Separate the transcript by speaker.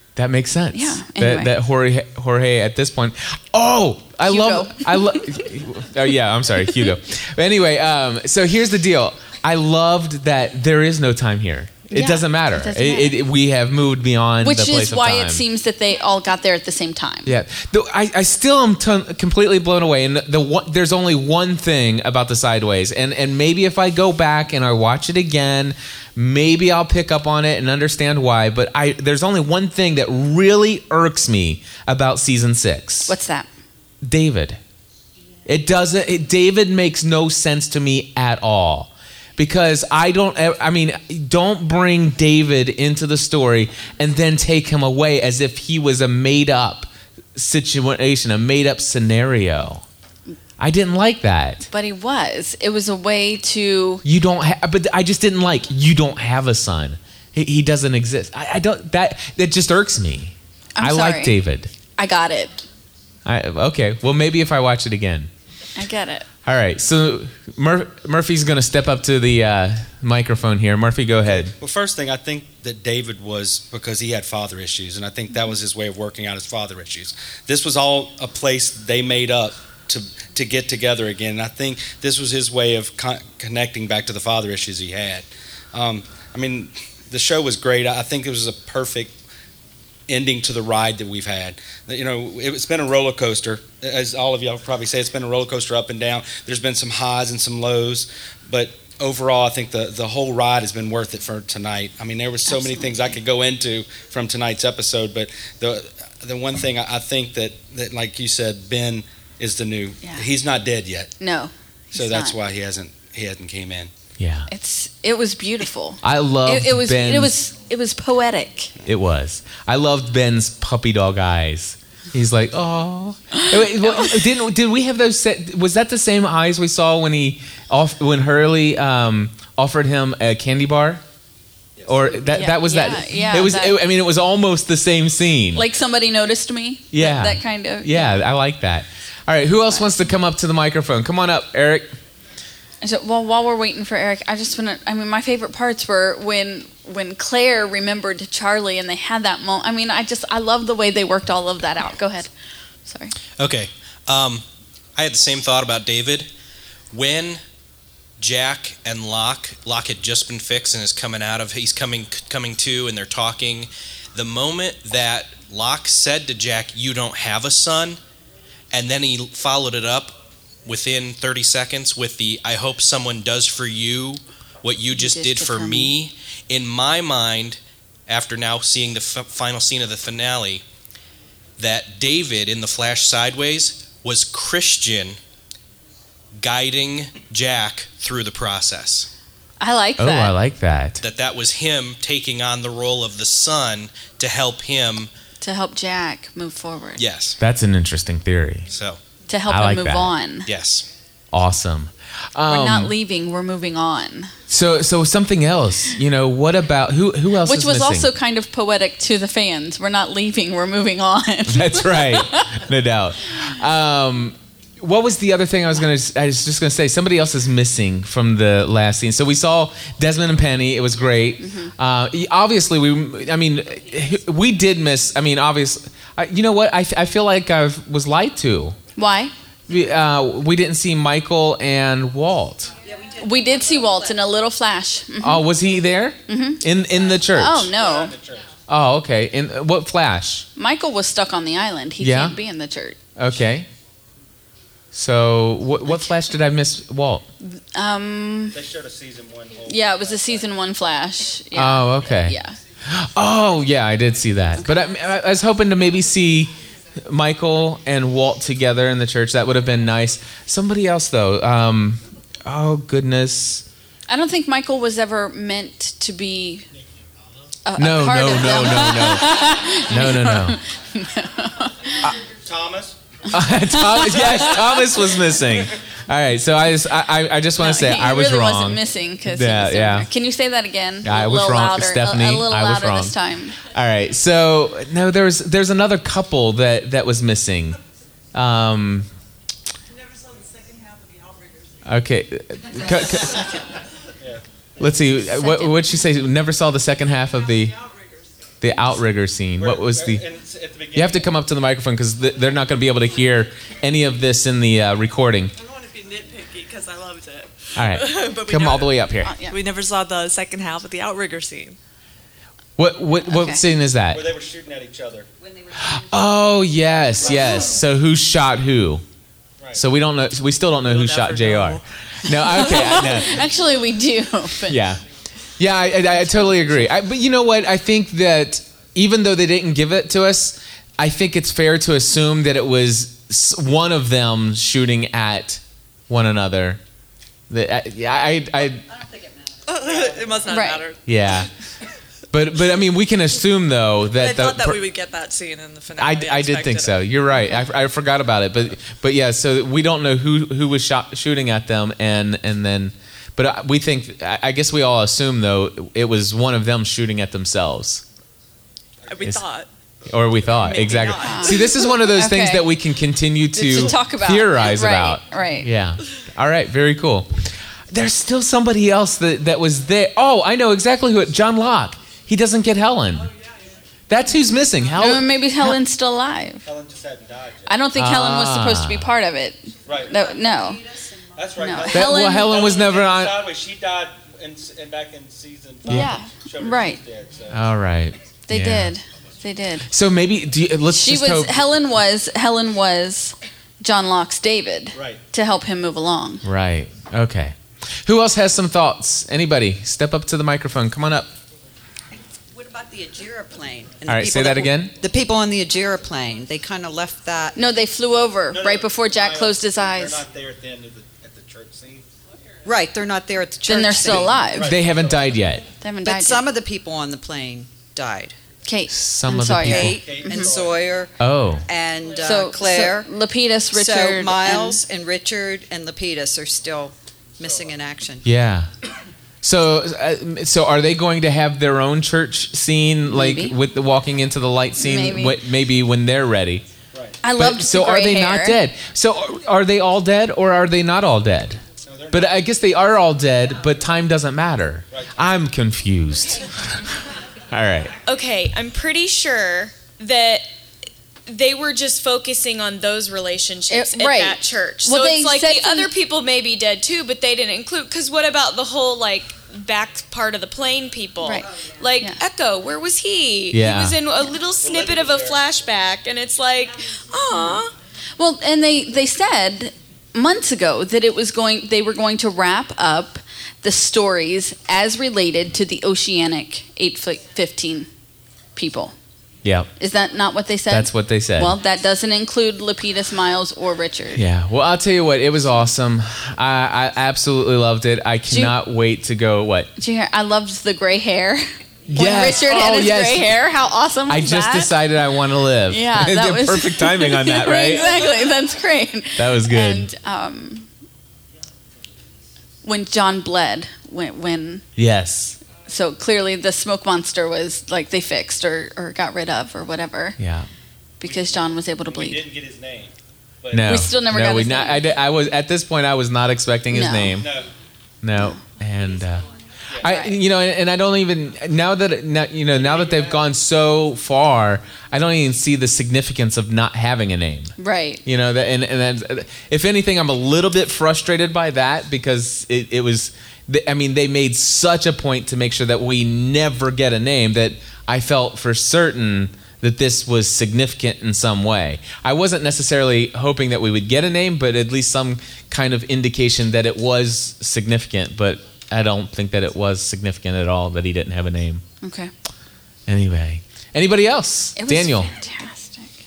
Speaker 1: That makes sense.
Speaker 2: Yeah,
Speaker 1: That,
Speaker 2: anyway.
Speaker 1: that Jorge, Jorge at this point. Oh, I
Speaker 2: Hugo.
Speaker 1: love. I love. oh yeah, I'm sorry, Hugo. But anyway, um, so here's the deal. I loved that there is no time here. It
Speaker 2: Yeah,
Speaker 1: doesn't matter.
Speaker 2: it doesn't
Speaker 1: It, it, we have moved beyond the
Speaker 2: Which
Speaker 1: place
Speaker 2: is
Speaker 1: of
Speaker 2: why
Speaker 1: time.
Speaker 2: it seems that they all got there at the same time.
Speaker 1: Yeah, Though I, I still am ton- completely blown away. And the, the one, there's only one thing about the sideways, and and maybe if I go back and I watch it again, maybe I'll pick up on it and understand why. But I there's only one thing that really irks me about season six.
Speaker 2: What's that?
Speaker 1: David. It doesn't. It, David makes no sense to me at all because I don't. e, I mean, don't bring David into the story and then take him away as if he was a made up situation, a made up scenario. I didn't like that.
Speaker 2: But he was. It was a way to.
Speaker 1: You don't. Ha- but I just didn't like. You don't have a son. He, he doesn't exist. I, I don't. That that just irks me.
Speaker 2: I'm
Speaker 1: I
Speaker 2: sorry.
Speaker 1: like David.
Speaker 2: I got it.
Speaker 1: I, okay. Well, maybe if I watch it again.
Speaker 2: I get it.
Speaker 1: All right, so Mur- Murphy's going to step up to the uh, microphone here. Murphy, go ahead.
Speaker 3: Well, first thing, I think that David was because he had father issues, and I think that was his way of working out his father issues. This was all a place they made up to to get together again, and I think this was his way of con- connecting back to the father issues he had. Um, I mean, the show was great. I I think it was a perfect ending to the ride that we've had. You know, it's been a roller coaster, as all of y'all probably say. It's been a roller coaster up and down. There's been some highs and some lows, but overall, I think the the whole ride has been worth it for tonight. I mean, there were so many things I could go into from tonight's episode, but the the one thing I, I think that that like you said, Ben is the new.
Speaker 2: Yeah.
Speaker 3: He's not dead yet,
Speaker 2: No.
Speaker 3: so
Speaker 2: he's
Speaker 3: that's
Speaker 2: not.
Speaker 3: why he hasn't. hit and came in.
Speaker 1: Yeah.
Speaker 2: It's it was beautiful.
Speaker 1: I loved
Speaker 2: it, it was
Speaker 1: Ben's-
Speaker 2: it was it was poetic.
Speaker 1: It was. I loved Ben's puppy dog eyes. He's like, oh. didn't did we have those? Set, was that the same eyes we saw when he off when Hurley um, offered him a candy bar? Or that
Speaker 2: Yeah,
Speaker 1: that was that.
Speaker 2: yeah, yeah,
Speaker 1: it was.
Speaker 2: that-
Speaker 1: it- I mean, it was almost the same scene.
Speaker 2: Like uh, somebody noticed me.
Speaker 1: Yeah.
Speaker 2: That, that kind of
Speaker 1: yeah, I like that. All right, who else wants to come up to the microphone? Come on up, Eric.
Speaker 2: And So, well, while we're waiting for Eric, I just want to. I mean, my favorite parts were when when Claire remembered Charlie, and they had that moment. I mean, I just I love the way they worked all of that out. Go ahead. Sorry.
Speaker 4: Okay. Um, I had the same thought about David. When Jack and Locke, Locke had just been fixed and is coming out of, he's coming coming to, and they're talking. The moment that Locke said to Jack, "You don't have a son," and then he followed it up within 30 seconds with the, "I hope someone does for you what you just
Speaker 5: did
Speaker 4: did,
Speaker 5: for
Speaker 4: for me." In my mind, after now seeing the f- final scene of the finale, that David in the flash sideways was Christian guiding Jack through the process.
Speaker 2: I like
Speaker 1: Oh,
Speaker 2: that.
Speaker 1: I like that.
Speaker 4: That that was him taking on the role of the son to help him.
Speaker 2: to help Jack move forward.
Speaker 4: Yes.
Speaker 1: That's an interesting theory.
Speaker 4: So
Speaker 2: To help
Speaker 1: I
Speaker 2: him
Speaker 1: like
Speaker 2: move
Speaker 1: that.
Speaker 2: on.
Speaker 4: Yes.
Speaker 1: Awesome.
Speaker 2: we're
Speaker 1: Um,
Speaker 2: not leaving. We're moving on,
Speaker 1: So so something else. You know what about who who else?
Speaker 2: which
Speaker 1: is
Speaker 2: was
Speaker 1: missing?
Speaker 2: also kind of poetic to the fans. We're not leaving. We're moving on.
Speaker 1: That's right, no doubt. Um, what was the other thing I was gonna? I was just gonna say somebody else is missing from the last scene. So we saw Desmond and Penny. It was great.
Speaker 2: Mm-hmm.
Speaker 1: Uh, y- obviously, we. I mean, we did miss. I mean, obviously, I, you know what? I, f- I feel like I was lied to.
Speaker 2: Why?
Speaker 1: We, uh, we didn't see Michael and Walt.
Speaker 2: We did see Walt in a little flash. Mhm.
Speaker 1: Oh, was he there
Speaker 2: Mhm.
Speaker 1: in in the church?
Speaker 2: Oh no,
Speaker 1: Oh, okay. In what flash?
Speaker 2: Michael was stuck on the island. He
Speaker 1: Yeah?
Speaker 2: can't be in the church.
Speaker 1: Okay. So what what flash did I miss, Walt?
Speaker 2: Um, they showed a season one. yeah, it was a season one flash. Yeah.
Speaker 1: Oh, okay.
Speaker 2: Yeah.
Speaker 1: Oh, yeah, I did see that. But I, I was hoping to maybe see Michael and Walt together in the church. That would have been nice. Somebody else though. Um, oh goodness.
Speaker 2: I don't think Michael was ever meant to be. A, a
Speaker 1: No,
Speaker 2: part
Speaker 1: no,
Speaker 2: of
Speaker 1: no,
Speaker 2: them.
Speaker 1: no, no. No, no, no.
Speaker 3: Thomas.
Speaker 1: Thomas, yes, Thomas was missing. All right, so I just I, I- I just want to say
Speaker 2: he
Speaker 1: I was
Speaker 2: really
Speaker 1: wrong.
Speaker 2: wasn't missing because
Speaker 1: Yeah, yeah.
Speaker 2: Can you say that again?
Speaker 1: Yeah, I
Speaker 2: a
Speaker 1: was
Speaker 2: little
Speaker 1: wrong,
Speaker 2: louder, a-
Speaker 1: Stephanie.
Speaker 2: A, little
Speaker 1: I was
Speaker 2: louder this
Speaker 1: wrong.
Speaker 2: time.
Speaker 1: All right. So no, there's there's another couple that that was missing. Um, okay. C- c- Let's see. What what'd she say? Never saw the second half of the the outrigger scene. What was the? You have to come up to the microphone because th- they're not going to be able to hear any of this in the uh, recording.
Speaker 6: because I loved it.
Speaker 1: All right. Come all the way up here. Uh,
Speaker 6: We never saw the second half of the outrigger scene.
Speaker 1: What what what
Speaker 6: Okay.
Speaker 1: scene is that?
Speaker 3: Where they were shooting at each other.
Speaker 1: Oh yes, yes. So who shot who? So we don't know. We still don't know who shot Jr. No, okay, I know.
Speaker 2: Actually, we do. But
Speaker 1: Yeah, yeah. I, I, I totally agree. I, but you know what? I think that even though they didn't give it to us, I think it's fair to assume that it was s- one of them shooting at one another. The, I, I, I,
Speaker 6: it must not matter.
Speaker 1: yeah. But but I mean, we can assume though
Speaker 6: I
Speaker 1: that the
Speaker 6: thought that
Speaker 1: per-
Speaker 6: we would get that scene in the finale.
Speaker 1: I, I did think so. You're right. I, I forgot about it, but but yeah. So we don't know who who was shot, shooting at them, and and then, but I- we think. I I guess we all assume though it was one of them shooting at themselves,
Speaker 6: We
Speaker 1: It's-
Speaker 6: thought.
Speaker 1: or we thought
Speaker 6: Maybe
Speaker 1: exactly.
Speaker 6: not.
Speaker 1: See, this is one of those things
Speaker 6: Okay.
Speaker 1: that we can continue to,
Speaker 6: To talk about.
Speaker 1: theorize
Speaker 6: Right,
Speaker 1: about.
Speaker 6: right.
Speaker 1: Yeah. All right. Very cool. There's still somebody else that that was there. Oh, I know exactly who. it John Locke. He doesn't get Helen. That's who's missing. Helen.
Speaker 2: Or maybe Helen's still alive.
Speaker 3: Helen just hadn't died.
Speaker 2: I don't think Helen was supposed to be
Speaker 1: Ah.
Speaker 2: part of it.
Speaker 3: Right.
Speaker 2: No. no.
Speaker 3: That's right.
Speaker 2: No.
Speaker 3: Helen-
Speaker 1: That- well, Helen was never on.
Speaker 3: Sideways. She died in, in back in season five.
Speaker 2: Yeah.
Speaker 3: Showed her
Speaker 2: Right.
Speaker 3: she was dead, so.
Speaker 1: All right.
Speaker 2: They
Speaker 1: Yeah.
Speaker 2: did. They did.
Speaker 1: So maybe do you, let's
Speaker 2: she
Speaker 1: just
Speaker 2: was
Speaker 1: hope.
Speaker 2: Helen was Helen was John Locke's David
Speaker 1: Right.
Speaker 2: to help him move along.
Speaker 1: right. Okay. Who else has some thoughts? Anybody? Step up to the microphone. Come on up.
Speaker 7: What about the Ajira plane?
Speaker 1: All right,
Speaker 7: people
Speaker 1: say that again.
Speaker 7: The people on the Ajira plane, they kind of left
Speaker 6: Uh,
Speaker 7: that.
Speaker 2: No, they flew over right before Jack closed his eyes.
Speaker 3: They're not there at the end of the, at the church scene.
Speaker 7: Right, they're not there at the church.
Speaker 2: Then they're still
Speaker 7: thing.
Speaker 2: alive.
Speaker 1: They haven't died yet.
Speaker 2: They haven't
Speaker 7: But
Speaker 2: died
Speaker 7: some of the people on the plane died.
Speaker 2: Kate.
Speaker 1: Some and of the Sawyer. people.
Speaker 2: Mm-hmm.
Speaker 7: Kate and Sawyer.
Speaker 1: Oh.
Speaker 7: And uh,
Speaker 2: So- so
Speaker 7: Claire.
Speaker 2: Lapidus, Richard,
Speaker 7: So Miles and, Richard and Lapidus are still
Speaker 3: uh,
Speaker 7: missing in action.
Speaker 1: Yeah. So, uh, so are they going to have their own church scene, like
Speaker 2: Maybe.
Speaker 1: with the walking into the light scene?
Speaker 2: Maybe.
Speaker 1: wh- maybe when they're ready.
Speaker 2: I
Speaker 1: But-
Speaker 2: loved
Speaker 1: So
Speaker 2: the
Speaker 1: are
Speaker 2: gray
Speaker 1: they
Speaker 2: hair.
Speaker 1: not dead? So are, are they all dead, or are they not all dead? But I guess they are all dead. But time doesn't matter. I'm confused. all right.
Speaker 5: Okay, I'm pretty sure that they were just focusing on those relationships
Speaker 2: It- right.
Speaker 5: at that church. so
Speaker 2: Well, they
Speaker 5: it's like
Speaker 2: said
Speaker 5: the
Speaker 2: from-
Speaker 5: other people may be dead too, but they didn't include. Because what about the whole like back part of the plane people?
Speaker 2: Right.
Speaker 5: Like Echo, where was he?
Speaker 2: Yeah.
Speaker 5: He was in a little snippet of a flashback, and it's like, ah.
Speaker 2: Well, and they they said months ago that it was going they were going to wrap up the stories as related to the Oceanic 815 people.
Speaker 1: Yeah.
Speaker 2: Is that not what they said?
Speaker 1: That's what they said.
Speaker 2: Well, that doesn't include Lapidus, Miles, or Richard.
Speaker 1: Yeah. Well, I'll tell you what. It was awesome. I, I absolutely loved it. I
Speaker 2: you-
Speaker 1: cannot wait to go. What?
Speaker 2: Did you hear? I loved the gray hair. When
Speaker 1: Yes.
Speaker 2: Richard had
Speaker 1: Oh,
Speaker 2: his
Speaker 1: yes.
Speaker 2: gray hair. How awesome was
Speaker 1: I just
Speaker 2: that?
Speaker 1: decided I want to live.
Speaker 2: Yeah, that
Speaker 1: The
Speaker 2: was-
Speaker 1: perfect timing on that, right?
Speaker 2: exactly. That's great.
Speaker 1: That was good.
Speaker 2: And um, when John bled, when, when
Speaker 1: yes.
Speaker 2: so clearly the smoke monster was like they fixed or, or got rid of or whatever
Speaker 1: Yeah.
Speaker 2: because John was able to bleed.
Speaker 3: didn't get his name.
Speaker 1: No.
Speaker 2: We still never
Speaker 1: no,
Speaker 2: got
Speaker 1: we
Speaker 2: his
Speaker 1: not,
Speaker 2: name.
Speaker 1: I, did- I was at this point. I was not expecting his
Speaker 2: No.
Speaker 8: Mm.
Speaker 1: name.
Speaker 3: No.
Speaker 1: No. And. Uh, I you know and, and I don't even now that now, you know now that they've gone so far I don't even see the significance of not having a name.
Speaker 2: Right.
Speaker 1: You know, that, and and that's, if anything, I'm a little bit frustrated by that because it, it was. th- I mean, they made such a point to make sure that we never get a name that I felt for certain that this was significant in some way. I wasn't necessarily hoping that we would get a name, but at least some kind of indication that it was significant. But I don't think that it was significant at all that he didn't have a name.
Speaker 2: Okay.
Speaker 1: Anyway, anybody else?
Speaker 2: It was
Speaker 1: Daniel.